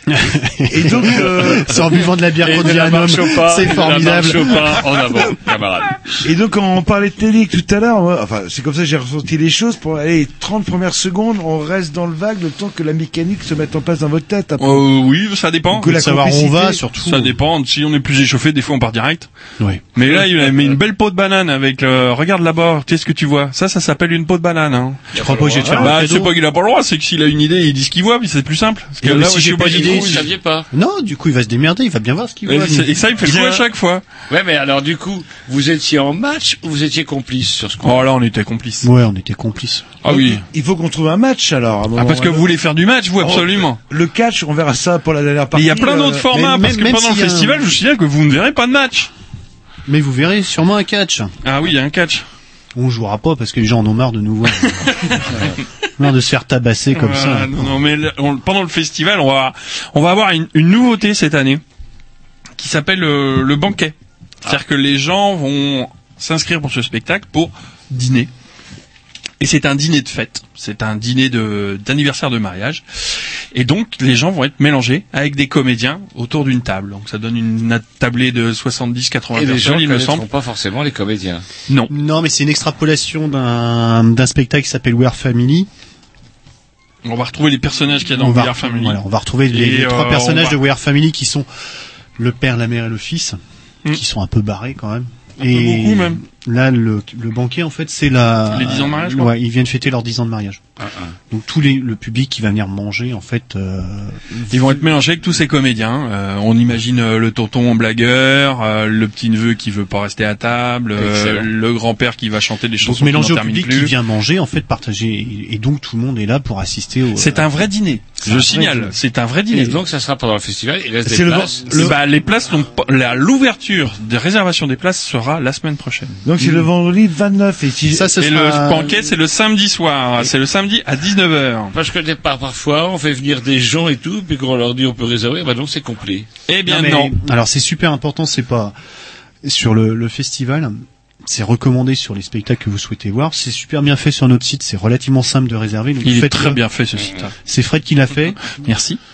et donc, euh, C'est en buvant de la bière Et qu'on de devient la un marche au homme. pas, C'est de la formidable. marche au pas en avant, camarades. Et donc quand on parlait de télé tout à l'heure, moi, enfin c'est comme ça que j'ai ressenti les choses. Pour les 30 premières secondes, on reste dans le vague le temps que la mécanique se mette en place dans votre tête. hein. après. Euh, oui, ça dépend. Que la savoir où on complicité- va, surtout. Ça dépend. Si on est plus échauffé, des fois on part direct. Oui. Mais là, il a mis une belle peau de banane avec. euh, regarde là-bas. Tu sais ce que tu vois Ça, ça s'appelle une peau de banane. Hein. Je crois pas que j'ai de faire bah, un c'est cadeau. pas qu'il a pas le droit. C'est que s'il a une idée, il dit ce qu'il voit. Puis c'est plus simple. Parce que Non, mais là, si moi, je j'ai suis pas obligé- d'idée, Vous ne saviez pas. Non, du coup, il va se démerder, il va bien voir ce qu'il Et voit. ça- Et ça, il fait le coup Bien. à chaque fois. Ouais, mais alors du coup, vous étiez en match ou vous étiez complice sur ce coup Oh là, on était complices. Ouais, on était complices. Ah oui. Il faut qu'on trouve un match alors. à un moment Ah parce ou que un vous autre. voulez faire du match, vous absolument. Le catch, on verra ça pour la dernière Mais partie. il y a plein d'autres euh, formats mais parce même que pendant le s'il y a un- festival, je vous signale que vous ne verrez pas de match. Mais vous verrez sûrement un catch. Ah oui, il y a un catch. On jouera pas parce que les gens en ont marre de nous voir. Euh, marre de se faire tabasser comme Voilà, ça. Non, non, mais le- on- pendant le festival, on va, on va avoir une, une nouveauté cette année qui s'appelle euh, le banquet. C'est-à-dire que les gens vont s'inscrire pour ce spectacle pour dîner. Et c'est un dîner de fête, c'est un dîner de d'anniversaire de mariage, et donc les gens vont être mélangés avec des comédiens autour d'une table. Donc ça donne une tablée de 70-80 Et les gens personnes, ne il me semble. connaîtront pas forcément les comédiens. Non. Non, mais c'est une extrapolation d'un d'un spectacle qui s'appelle We're Family. On va retrouver les personnages qu'il y a dans on, va, Weird Family. voilà, on va retrouver les, Et, les trois euh, personnages on va- de We're Family qui sont le père, la mère et le fils, Mm. qui sont un peu barrés quand même. Un peu beaucoup, même. là, le, le banquet, en fait, c'est la... Les 10 ans de mariage, quoi. Ah, Ouais, ils viennent fêter leurs 10 ans de mariage. Donc tout les, le public qui va venir manger, en fait... euh, Ils vont être mélangés avec tous ces comédiens. Euh, on imagine euh, le tonton en blagueur, euh, le petit neveu qui veut pas rester à table, euh, Excellent. le grand-père qui va chanter des donc chansons qui n'en mélanger au terminent public plus. qui vient manger, en fait, partager... Et donc tout le monde est là pour assister au... C'est un vrai dîner. un Je vrai signale, dîner. c'est un vrai Et dîner. donc ça sera pendant le festival. Il laisse C'est des le places. vent- le- Bah, les places, n'ont pas- la- l'ouverture des réservations des places sera la semaine prochaine. Donc c'est le vendredi 29 et si Ça, ce Et sera- le banquet, c'est le samedi soir. C'est le samedi à 19h. Parce que des par- parfois, on fait venir des gens et tout, puis qu'on leur dit on peut réserver, bah non, c'est complet. Eh bien Non, mais- non. Alors c'est super important, c'est pas sur le, le festival. C'est recommandé sur les spectacles que vous souhaitez voir. C'est super bien fait sur notre site. C'est relativement simple de réserver. Donc Il est faites-le. très bien fait ce site. C'est Fred qui l'a fait. Merci.